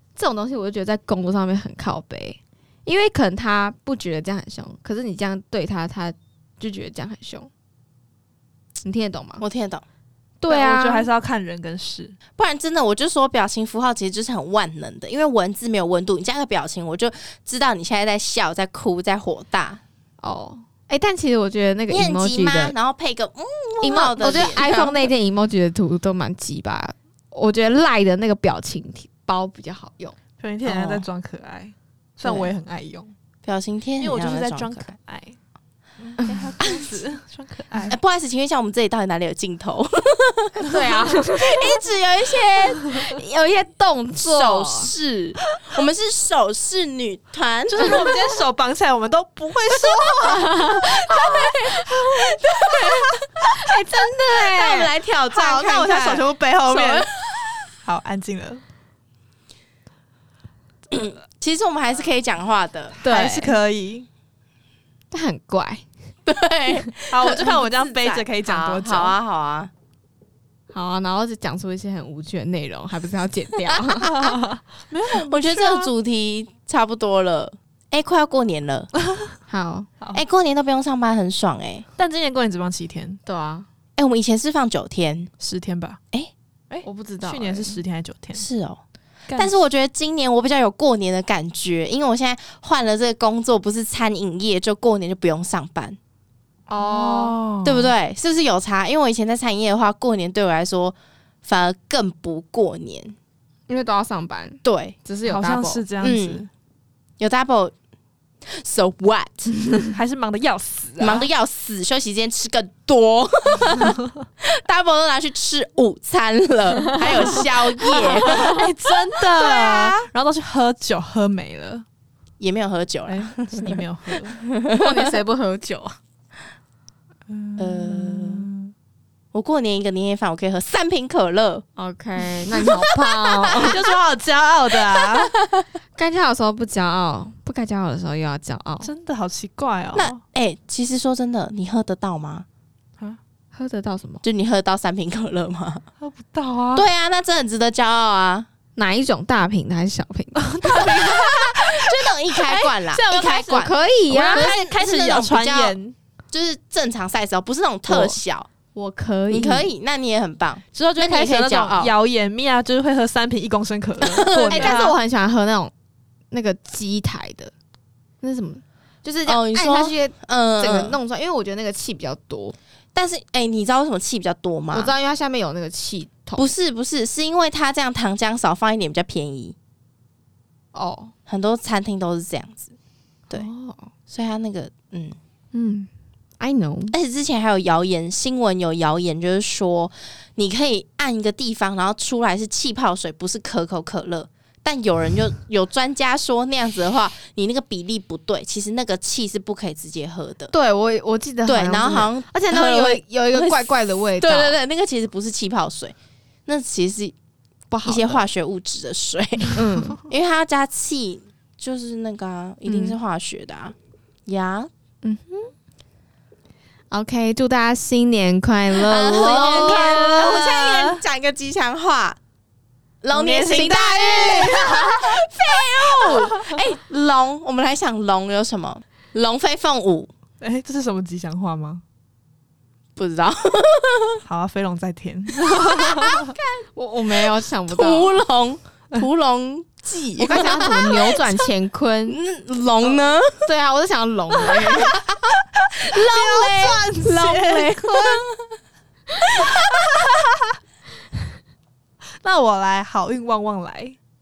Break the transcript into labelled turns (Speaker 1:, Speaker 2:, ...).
Speaker 1: 这种东西，我就觉得在工作上面很靠背，因为可能他不觉得这样很凶，可是你这样对他，他就觉得这样很凶。你听得懂吗？
Speaker 2: 我听得懂，
Speaker 1: 对啊，
Speaker 3: 我觉得还是要看人跟事。
Speaker 2: 不然真的我就说表情符号其实就是很万能的，因为文字没有温度，你加个表情我就知道你现在在笑、在哭、在火大，
Speaker 1: 哦，哎、但其实我觉得那个
Speaker 2: 你很急
Speaker 1: emoji
Speaker 2: 吗
Speaker 1: 的？
Speaker 2: 然后配个嗯，问号
Speaker 1: emo，
Speaker 2: 的
Speaker 1: 我觉得
Speaker 2: 脸
Speaker 1: iPhone 那件 emoji 的图都蛮鸡巴，我觉得赖的那个表情包比较好用。
Speaker 3: 可能天天在装可爱，虽然我也很爱用，
Speaker 2: 表情贴，
Speaker 3: 因为我就是在装可
Speaker 2: 可爱。
Speaker 3: 爱，嗯给他裤子 装可 爱
Speaker 2: 哎，。不好意思，请问一下，我们这里到底哪里有镜头？
Speaker 1: 对啊，
Speaker 2: 一直有一些
Speaker 1: 有一些动作
Speaker 2: 手势，我们是手势女团，
Speaker 3: 就是如果我们今天手绑起来，我们都不会说。
Speaker 2: 那我们来挑战
Speaker 3: 哎好，
Speaker 2: 看看。
Speaker 3: 那我现在手全部背后面
Speaker 2: 手。
Speaker 3: 好，安静了，
Speaker 2: 其实我们还是可以讲话的，
Speaker 1: 对，
Speaker 3: 还是可以。
Speaker 1: 但很怪。
Speaker 2: 对，
Speaker 3: 好， 我就看我这样背着可以讲多久
Speaker 2: 好。啊，好啊，
Speaker 1: 好啊，然后就讲出一些很无趣的内容，还不是要剪掉？
Speaker 2: 我觉得这个主题差不多了。啊哎，快要过年 了，
Speaker 1: 好，
Speaker 2: 哎，过年都不用上班，很爽哎。
Speaker 3: 但今年过年只放七天，
Speaker 1: 对啊，
Speaker 2: 哎，我们以前是放九天，
Speaker 3: 十天吧？
Speaker 1: 我不知道欸、
Speaker 3: 去年是十天还是九天？
Speaker 2: 是哦。
Speaker 3: 干
Speaker 2: 但是我觉得今年我比较有过年的感觉，因为我现在换了这个工作，不是餐饮业，就过年就不用上班，
Speaker 1: 哦，
Speaker 3: 哦
Speaker 2: 对不？对？是不是有差？因为我以前在餐饮业的话，过年对我来说反而更不过年。
Speaker 1: 因为都要上班，
Speaker 2: 对，
Speaker 1: 只是有
Speaker 3: 好
Speaker 1: double,
Speaker 3: 像是这样子，
Speaker 2: 有 double。So what？、
Speaker 3: 还是忙的要死啊！
Speaker 2: 忙得要死，休息时间吃更多 ，double 都拿去吃午餐了， 还有宵夜，
Speaker 3: 哎、真的，对啊， 然后都去喝酒，喝没了，
Speaker 2: 也没有喝酒了。
Speaker 3: 哎、是你没有 喝，
Speaker 1: 过年谁不喝酒啊？
Speaker 2: 呃，我过年一个年夜饭，我可以喝三瓶可乐，
Speaker 1: OK，那你好胖 哦！
Speaker 3: 你就说好骄傲的啊，
Speaker 1: 该骄傲的时候不骄傲，不该骄傲的时候又要骄傲，
Speaker 3: 真的好奇怪哦。
Speaker 2: 那哎、其实说真的，你喝得到吗？
Speaker 1: 喝得到什么？
Speaker 2: 就你喝得到三瓶可乐吗？
Speaker 3: 喝不到啊，
Speaker 2: 对啊，那真的很值得骄傲啊！
Speaker 1: 哪一种大瓶的还是小瓶的？
Speaker 2: 就那种一开罐 啦，一开
Speaker 1: 我
Speaker 2: 罐
Speaker 1: 可以呀、
Speaker 2: 啊
Speaker 3: 我要开
Speaker 2: 是
Speaker 3: 始
Speaker 2: 那种
Speaker 3: 有传
Speaker 2: 比较
Speaker 3: 言，
Speaker 2: 就是正常 size 哦，不是那种特小。
Speaker 1: 我可以，
Speaker 2: 你可，以，那你也很棒。
Speaker 3: 之后就会
Speaker 2: 那你
Speaker 3: 开
Speaker 2: 也
Speaker 3: 始有
Speaker 2: 可以
Speaker 3: 那
Speaker 2: 骄傲
Speaker 3: 种谣言，米娅啊就是会喝三瓶一公升可乐。啊
Speaker 1: 哎、但是我很喜欢喝那种那个鸡台的，那是什么？就是这样
Speaker 2: 哦你
Speaker 1: 按
Speaker 2: 说
Speaker 1: 下去，
Speaker 2: 嗯，
Speaker 1: 整个弄出来，因为我觉得那个气比较多。
Speaker 2: 但是哎、你知道为什么气比较多吗？
Speaker 1: 我知道，因为它下面有那个气筒。
Speaker 2: 不是不是，是因为它这样糖浆少放一点比较便宜，
Speaker 1: 哦，
Speaker 2: 很多餐厅都是这样子，对
Speaker 1: 哦
Speaker 2: 所以它那个嗯，
Speaker 1: 嗯，I know，
Speaker 2: 而且之前还有谣言新闻有谣言，就是说你可以按一个地方，然后出来是气泡水，不是可口可乐。但有人就有专家说那样子的话，你那个比例不对，其实那个气是不可以直接喝的。
Speaker 1: 对我我记得
Speaker 2: 对，
Speaker 1: 像
Speaker 2: 然后
Speaker 1: 是
Speaker 2: 好像
Speaker 1: 而且那个
Speaker 2: 喝了
Speaker 1: 有有一个怪怪的味道，
Speaker 2: 对对对，那个其实不是气泡水，那其实是一
Speaker 1: 不好的
Speaker 2: 些化学物质的水，
Speaker 1: 嗯，
Speaker 2: 因为它要加气，就是那个、啊、一定是化学的啊。呀、
Speaker 1: OK，祝大家新年快乐
Speaker 2: 啊新年
Speaker 1: 喽！
Speaker 2: 快乐！呃我现在一人讲一个吉祥话：龙年行大运。 废物！哎、龙，我们来想龙有什么？龙飞凤舞，
Speaker 3: 哎、这是什么吉祥话吗？
Speaker 2: 不知道。
Speaker 3: 好啊，飞龙在天，
Speaker 1: 我我没有想不到，
Speaker 2: 屠龙，屠龙记
Speaker 1: 我。刚想要什么扭转乾坤，
Speaker 2: 嗯龙呢？
Speaker 1: 对啊，我在想龙 欸，
Speaker 2: 龙嘞，
Speaker 3: 那我来好运旺旺来。